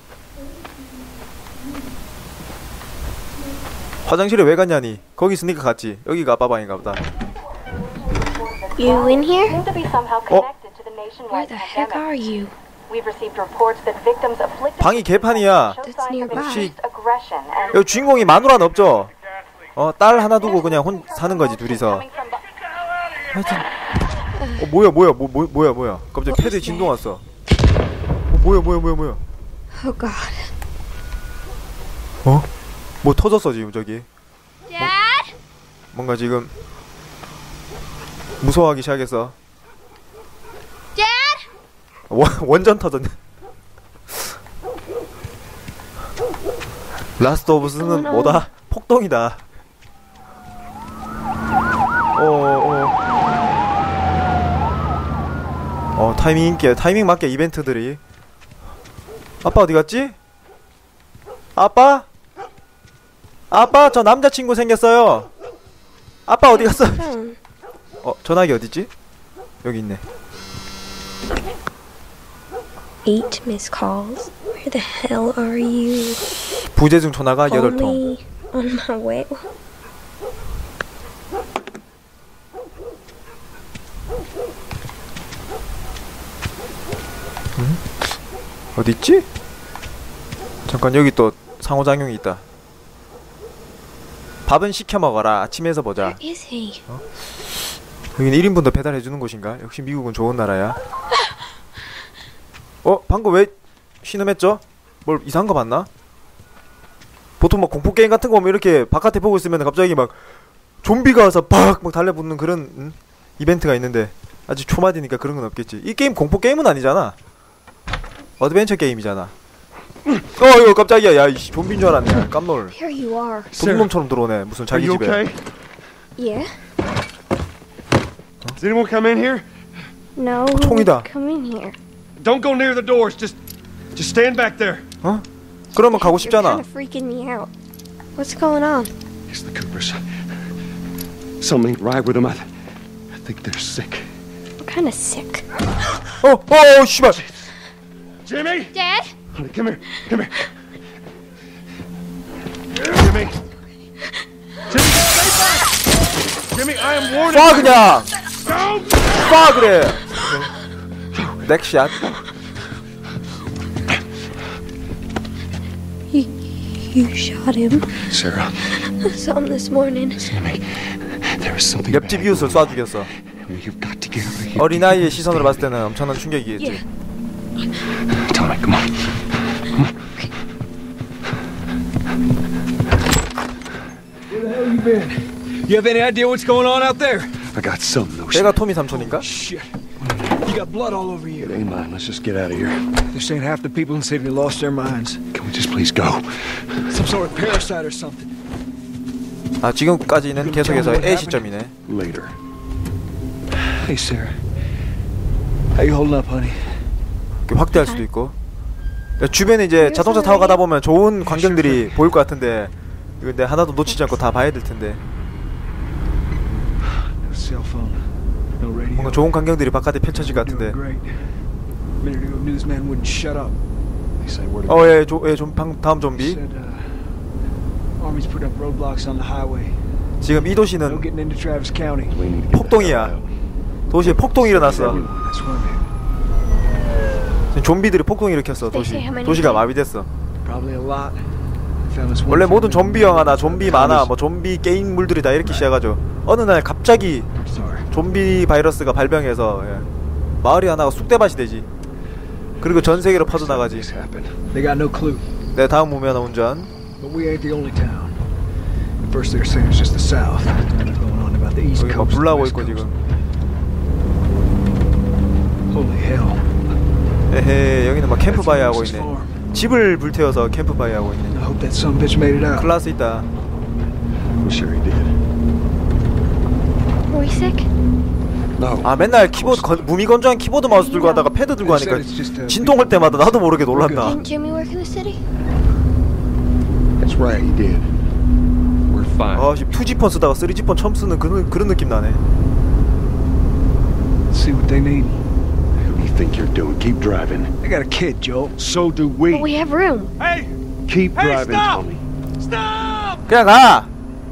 화장실에 왜 갔냐니? 거기 있으니까 갔지. 여기가 아빠 방인가 보다. You in here? Oh. the Where the heck are you? We've received reports that victims afflicted 방이 개판이야. That's nearby. and 여기 주인공이 마누라는 없죠? 어, 딸 하나 두고 그냥 혼 사는 거지, 둘이서. 하여튼 어 뭐야 뭐야 뭐, 뭐 뭐야 뭐야 갑자기 패드에 진동 왔어 어 뭐야 뭐야 뭐야 뭐야 Oh God. 어? 뭐 터졌어 지금 저기 Dad? 뭔가 지금 무서워하기 시작했어 Dad? 원, 원전 터졌네 라스트 오브 스는 뭐다? 폭동이다 어 어 어 타이밍 있게 타이밍 맞게 이벤트들이 아빠 어디 갔지? 아빠? 아빠 저 남자친구 생겼어요 아빠 어디 갔어? Phone. 어 전화기 어딨지? 여기 있네 Eight missed calls. Where the hell are you? 부재중 전화가 Call 여덟 통 me on my way. 어디 있지? 잠깐 여기 또 상호작용이 있다. 밥은 시켜 먹어라. 아침에서 보자. He? 여기는 1인분도 배달해 주는 곳인가? 역시 미국은 좋은 나라야. 어, 방금 왜 신음했죠? 뭘 이상한 거 봤나? 보통 막 공포 게임 같은 거 보면 이렇게 바깥에 보고 있으면 갑자기 막 좀비가 와서 팍 막 달려붙는 그런 음? 이벤트가 있는데 아직 초마디니까 그런 건 없겠지. 이 게임 공포 게임은 아니잖아. 어드벤처 게임이잖아. 어, 이거 깜짝이야. 야, 이씨 좀비인 줄 알았네. 깜놀. Here you are. 도둑놈처럼 들어오네. 무슨 자기 집에. Yeah? Does anyone come in here? No. who would 총이다. Come in here. Don't go near the doors. Just, just stand back there. 어? 그러면 가고 You're 싶잖아. kind of freaking me out. What's going on? It's the Coopers. Something ain't right with them. I, I think they're sick. I'm kind of sick. 어, 어, 어, 씨발. Jimmy, Dad? honey, come here. Come here. Jimmy. Jimmy, stay back. Jimmy, I am warning 쏴 you. 그냥. Don't. 쏴 그래. 넥샷. You, you shot him. Sarah, I saw him this morning. listen to me. There is something 옆집 이웃을 쏴 죽였어. You've got to get out of here. 어린아이의 시선으로 봤을 때는 엄청난 충격이겠지. Tell me, come on. Where the hell you been? You have any idea what's going on out there? I got some notion. 내가 토미 삼촌인가? Oh, shit. You got blood all over you. It ain't mine. Let's just get out of here. This ain't half the people in Sydney lost their minds. Can we just please go? Some sort of parasite or something. 아 지금까지는 계속해서 A 시점이네. Later. Hey Sarah. How you holding up, honey? 이렇게 확대할 수도 있고 야, 주변에 이제 자동차 타고 가다 보면 좋은 광경들이 보일 것 같은데 이거 근데 하나도 놓치지 않고 다 봐야 될 텐데 No cell phone. No radio. 뭔가 좋은 광경들이 바깥에 펼쳐질 것 같은데 great. A minute ago, newsman wouldn't shut up. They say we're to 어예 예, 좀 방, 다음 좀비 said, uh, Army's put up roadblocks on the highway. 지금 이 도시는 폭동이야. 도시에 폭동이 일어났어 Everyone, that's what I mean. 지금 좀비들이 폭동 일으켰어 도시 도시가 마비됐어 원래 모든. 좀비 영화나 좀비 만화 뭐 좀비 게임물들이 다 이렇게 시작하죠 어느 날 갑자기. 좀비 바이러스가 발병해서 예. 마을이 하나가 쑥대밭이 되지 그리고 전 세계로 퍼져나가지. 내 다음 무면 운전 여기 막 불나고 있고. 지금 Holy hell. 에헤 여기는 막 캠프파이어 하고 있네. 집을 불태워서 캠프파이어 하고 I 있네 hope that some bitch made it out. 클라스 있다 I'm sure he did. Were we sick? No. 아 맨날 키보드 건, 무미 건조한 키보드 마우스 들고 하다가 패드 들고 하니까 진동할 때마다 나도 모르게 놀란다 Didn't Jimmy work in the city? That's right, he did. We're fine. 아씨 2G폰 쓰다가 3G폰 처음 쓰는 그런, 그런 느낌 나네 think you're doing? Keep driving. I got a kid, Joel. So do But we. we have room. Keep driving, Tommy. 그냥 가!